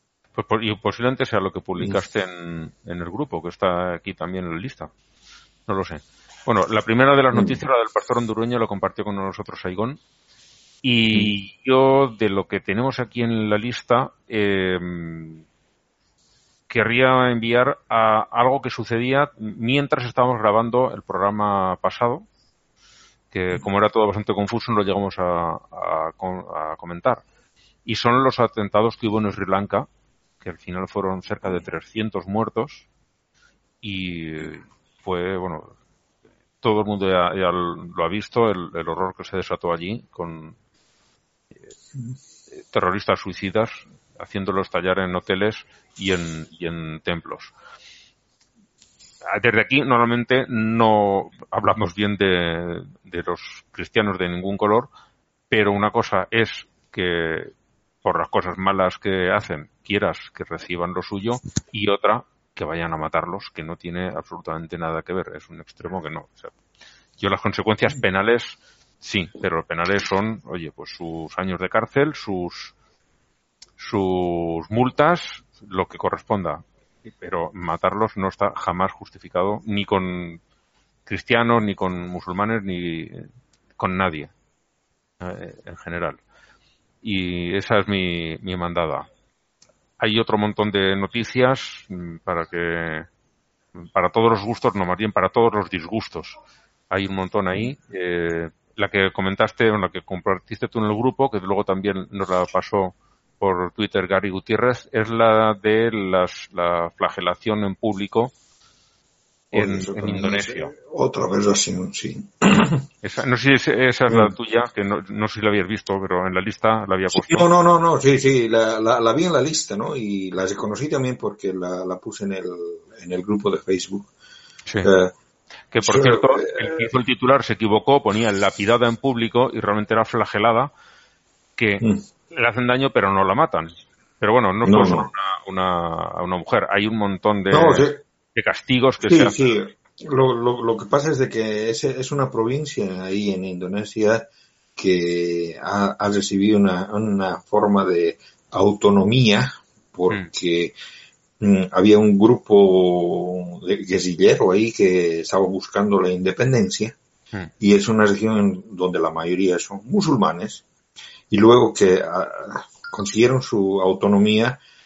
Pues y posiblemente sea lo que publicaste en, en, el grupo, que está aquí también en la lista. No lo sé. Bueno, la primera de las mm. noticias, la del pastor hondureño, lo compartió con nosotros Saigón. Y mm. yo, de lo que tenemos aquí en la lista, eh, querría enviar a algo que sucedía mientras estábamos grabando el programa pasado, que como era todo bastante confuso no lo llegamos a, comentar. Y son los atentados que hubo en Sri Lanka, que al final fueron cerca de 300 muertos. Y fue, bueno, todo el mundo ya, lo ha visto, el, horror que se desató allí con eh, terroristas suicidas haciéndolos tallar en hoteles y en, y en templos desde aquí normalmente no hablamos bien de, los cristianos de ningún color, pero una cosa es que por las cosas malas que hacen quieras que reciban lo suyo y otra que vayan a matarlos, que no tiene absolutamente nada que ver. Es un extremo que no. yo las consecuencias penales sí, pero los penales son, oye, pues sus años de cárcel, sus sus multas, lo que corresponda pero matarlos no está jamás justificado ni con cristianos, ni con musulmanes, ni con nadie eh, en general. Y esa es mi, mi mandada. Hay otro montón de noticias mm, para que, para todos los gustos, no más bien para todos los disgustos. Hay un montón ahí. Eh, la que comentaste, o la que compartiste tú en el grupo, que luego también nos la pasó por Twitter Gary Gutiérrez es la de las, la flagelación en público en, Indonesia. Otra versión, sí. Esa, no sé si esa es la tuya, que no, no, sé si la habías visto, pero en la lista la había puesto. no, no, no, no, sí, sí, la, la, vi en la lista, ¿no? Y la reconocí también porque la, la puse en el, en el grupo de Facebook. Sí. Eh, que por cierto, el que hizo el titular se equivocó, ponía lapidada en público y realmente era flagelada, que mm le hacen daño pero no la matan. Pero bueno, no, es Una, una, mujer. Hay un montón de, de castigos que sí, se hacen. Sí, lo, lo, lo, que pasa es de que es, es una provincia ahí en Indonesia que ha, ha recibido una, una, forma de autonomía porque mm. Mm, había un grupo de guerrillero ahí que estaba buscando la independencia mm. y es una región donde la mayoría son musulmanes y luego que ah, consiguieron su autonomía,